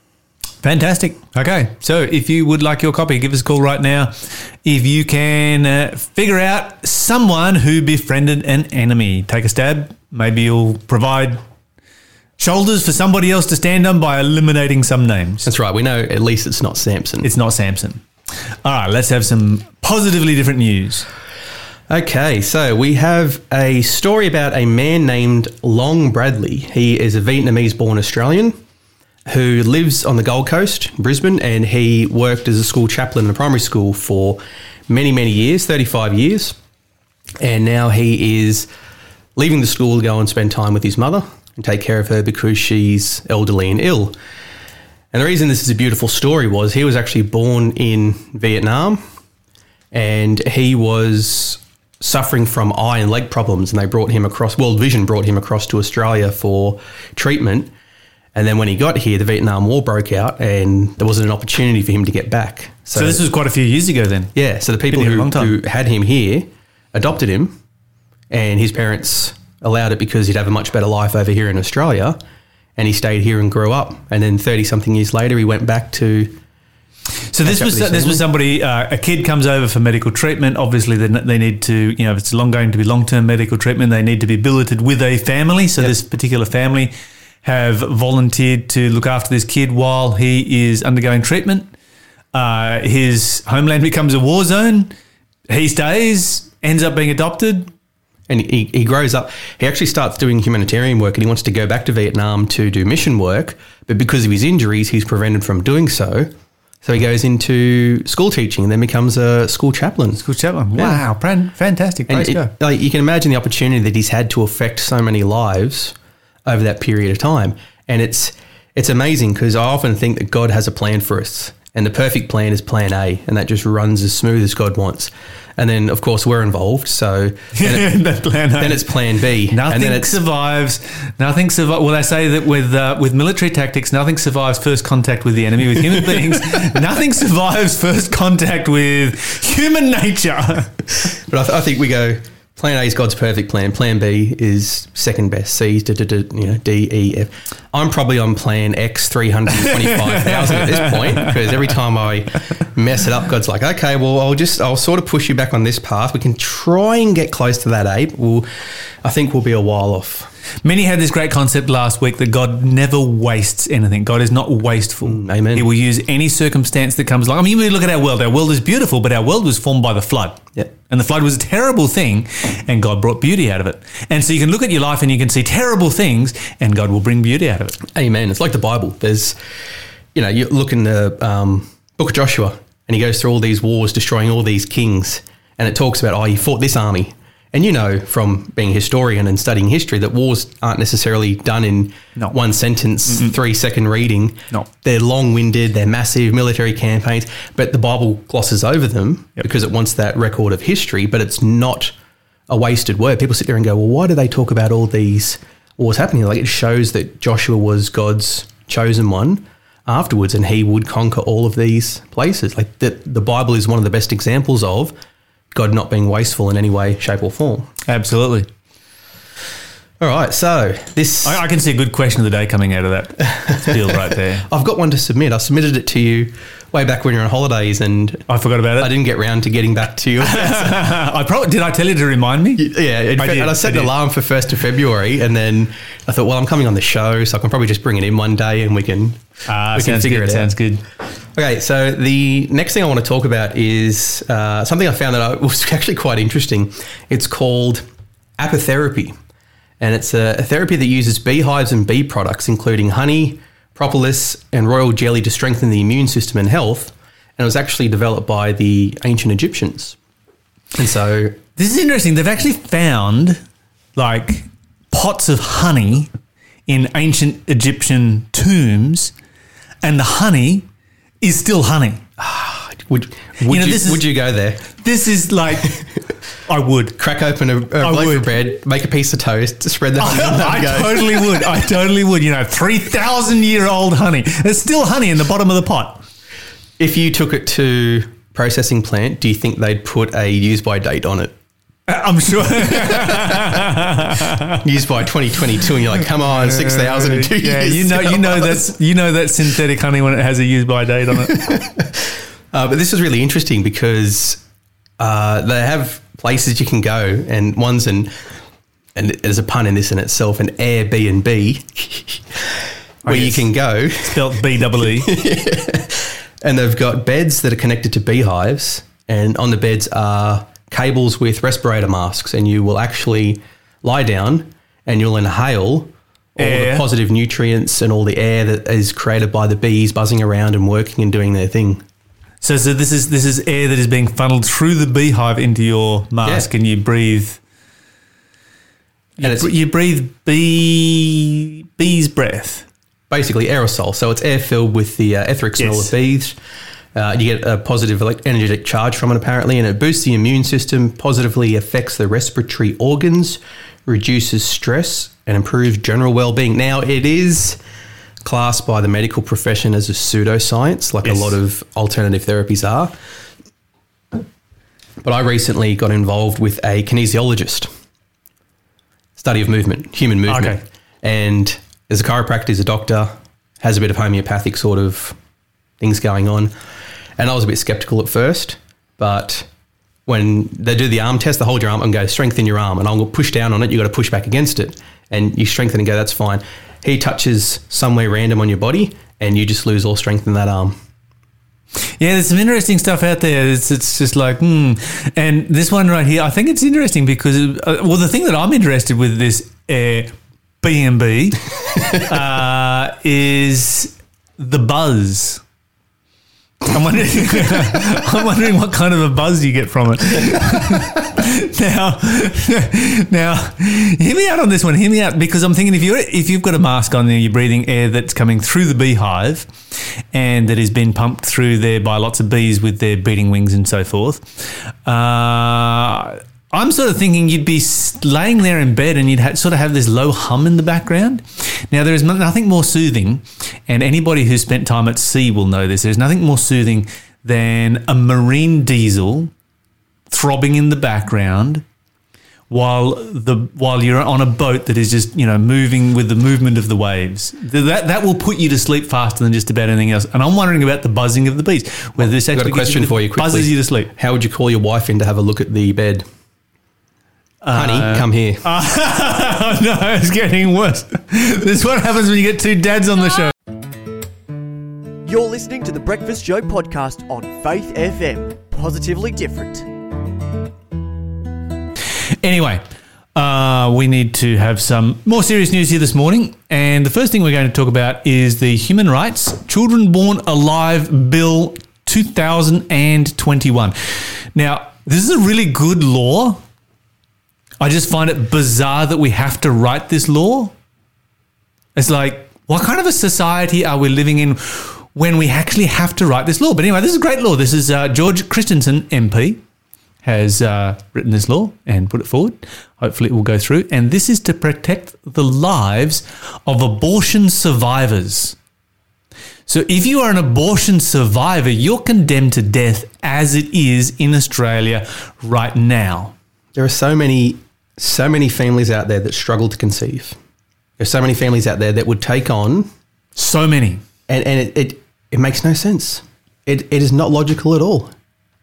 Fantastic. Okay, so if you would like your copy, give us a call right now. If you can uh, figure out someone who befriended an enemy, take a stab. Maybe you'll provide shoulders for somebody else to stand on by eliminating some names. That's right. We know at least it's not Samson. It's not Samson. All right, let's have some positively different news. Okay, so we have a story about a man named Long Bradley. He is a Vietnamese born Australian who lives on the Gold Coast, Brisbane, and he worked as a school chaplain in a primary school for many, many years 35 years. And now he is leaving the school to go and spend time with his mother and take care of her because she's elderly and ill. And the reason this is a beautiful story was he was actually born in Vietnam and he was suffering from eye and leg problems and they brought him across World Vision brought him across to Australia for treatment. And then when he got here the Vietnam War broke out and there wasn't an opportunity for him to get back. So, this was quite a few years ago then. yeah so the people Been here a who, who had him here adopted him and his parents allowed it because he'd have a much better life over here in Australia and he stayed here and grew up. And then 30 something years later he went back to So this was this was somebody. Uh, a kid comes over for medical treatment. Obviously, they, they need to you know if it's long going to be long term medical treatment. They need to be billeted with a family. So this particular family have volunteered to look after this kid while he is undergoing treatment. Uh, his homeland becomes a war zone. He stays, ends up being adopted. and he, he grows up. He actually starts doing humanitarian work and he wants to go back to Vietnam to do mission work. But because of his injuries, he's prevented from doing so. So he goes into school teaching and then becomes a school chaplain. School chaplain. Wow, fan- fantastic. Praise it- go. like, you can imagine the opportunity that he's had to affect so many lives over that period of time. And it's it's amazing because I often think that God has a plan for us. and the perfect plan is plan A, and that just runs as smooth as God wants. And then, of course, we're involved, so then, it- then it's plan B, Nothing and then it's survives. Nothing survives. Well, they say that with uh, with military tactics, nothing survives first contact with the enemy. With human beings, nothing survives first contact with human nature. But I, th- I think we go. Plan A is God's perfect plan. Plan B is second best. C is you know D E F. I'm probably on plan X three hundred twenty five thousand at this point because every time I mess it up, God's like, okay, well, I'll just I'll sort of push you back on this path. We can try and get close to that A. But we'll, I think we'll be a while off. Many had this great concept last week that God never wastes anything. God is not wasteful. amen. He will use any circumstance that comes along. I mean, we look at our world. Our world is beautiful, but our world was formed by the flood. Yeah. And the flood was a terrible thing, and God brought beauty out of it. And so you can look at your life and you can see terrible things, and God will bring beauty out of it. Amen. It's like the Bible. There's, you know, you look in the um, book of Joshua, and he goes through all these wars, destroying all these kings, and it talks about, oh, he fought this army. And you know from being a historian and studying history that wars aren't necessarily done in No. one sentence, three second reading. No. They're long winded, they're massive military campaigns, but the Bible glosses over them because it wants that record of history, but it's not a wasted word. People sit there and go, well, why do they talk about all these wars happening? Like it shows that Joshua was God's chosen one afterwards and he would conquer all of these places. Like the, the Bible is one of the best examples of God not being wasteful in any way, shape, or form. Absolutely. All right, so this. I, I can see a good question of the day coming out of that deal right there. I've got one to submit. I submitted it to you way back when you're on holidays, and I forgot about it. I didn't get round to getting back to you. I probably did. I tell you to remind me. yeah, in I did, and I set I an alarm for first of February, and then I thought, well, I'm coming on the show, so I can probably just bring it in one day, and we can Ah, we can sounds figure good. it Sounds out. good. Okay, so the next thing I want to talk about is uh, something I found that I, was actually quite interesting. It's called apitherapy, and it's a, a therapy that uses beehives and bee products, including honey, propolis, and royal jelly to strengthen the immune system and health. And it was actually developed by the ancient Egyptians. And so, This is interesting. They've actually found like pots of honey in ancient Egyptian tombs, and the honey is still honey. Ah, would would you, know, this is- would you go there? This is like, I would. Crack open a, a loaf would. of bread, make a piece of toast, spread the honey on I totally would. I totally would. You know, 3,000 year old honey. There's still honey in the bottom of the pot. If you took it to processing plant, do you think they'd put a use by date on it? Uh, I'm sure. Used by 2022, and you're like, come on, 6,000 in two yeah, years. you know, you know that's you know that synthetic honey when it has a use by date on it. Uh, but this is really interesting because uh, they have places you can go, and one's an and there's a pun in this in itself, an Airbnb, where you can go, Spelt B double E. and they've got beds that are connected to beehives, and on the beds are cables with respirator masks, and you will actually lie down and you'll inhale all Air. the positive nutrients and all the air that is created by the bees buzzing around and working and doing their thing. So, so this is this is air that is being funneled through the beehive into your mask, Yeah. and you breathe. You, And it's- br- you breathe bee bee's breath. basically aerosol. So it's air filled with the uh, etheric smell Yes. of bees. Uh, you get a positive energetic charge from it, apparently, and it boosts the immune system, positively affects the respiratory organs, reduces stress, and improves general well being. Now, it is classed by the medical profession as a pseudoscience, like Yes. a lot of alternative therapies are. But I recently got involved with a kinesiologist, study of movement, human movement. Okay. And as a chiropractor, he's a doctor, has a bit of homeopathic sort of things going on. And I was a bit skeptical at first, but when they do the arm test, they hold your arm and go, strengthen your arm. And I'll push down on it, You've got to push back against it. And you strengthen and go, that's fine. He touches somewhere random on your body, and you just lose all strength in that arm. Yeah, there's some interesting stuff out there. It's, it's just like, hmm. And this one right here, I think it's interesting because, uh, well, the thing that I'm interested with this uh, uh, is the buzz. I'm wondering, I'm wondering what kind of a buzz you get from it. now, now, hear me out on this one. Hear me out because I'm thinking if you if you've got a mask on, and you're breathing air that's coming through the beehive, and that has been pumped through there by lots of bees with their beating wings and so forth. Uh, I'm sort of thinking you'd be laying there in bed and you'd ha- sort of have this low hum in the background. Now, there is nothing more soothing, and anybody who's spent time at sea will know this. There's nothing more soothing than a marine diesel throbbing in the background while the while you're on a boat that is just you know moving with the movement of the waves. That that will put you to sleep faster than just about anything else. And I'm wondering about the buzzing of the bees. Whether this I've got a question gets for you quickly. buzzes you to sleep. How would you call your wife in to have a look at the bed? Honey, uh, come here. oh no, it's getting worse. this is what happens when you get two dads on the show. You're listening to the Breakfast Show podcast on Faith FM. Positively different. Anyway, uh, we need to have some more serious news here this morning. And the first thing we're going to talk about is the Human Rights Children Born Alive Bill 2021. Now, this is a really good law. I just find it bizarre that we have to write this law. It's like, what kind of a society are we living in when we actually have to write this law? But anyway, this is a great law. This is uh, George Christensen, MP has uh, written this law and put it forward. Hopefully, it will go through. And this is to protect the lives of abortion survivors. So, if you are an abortion survivor, you're condemned to death as it is in Australia right now. There are so many, so many families out there that struggle to conceive. There's so many families out there that would take on, So many. and, and it, it, it makes no sense. It, it is not logical at all.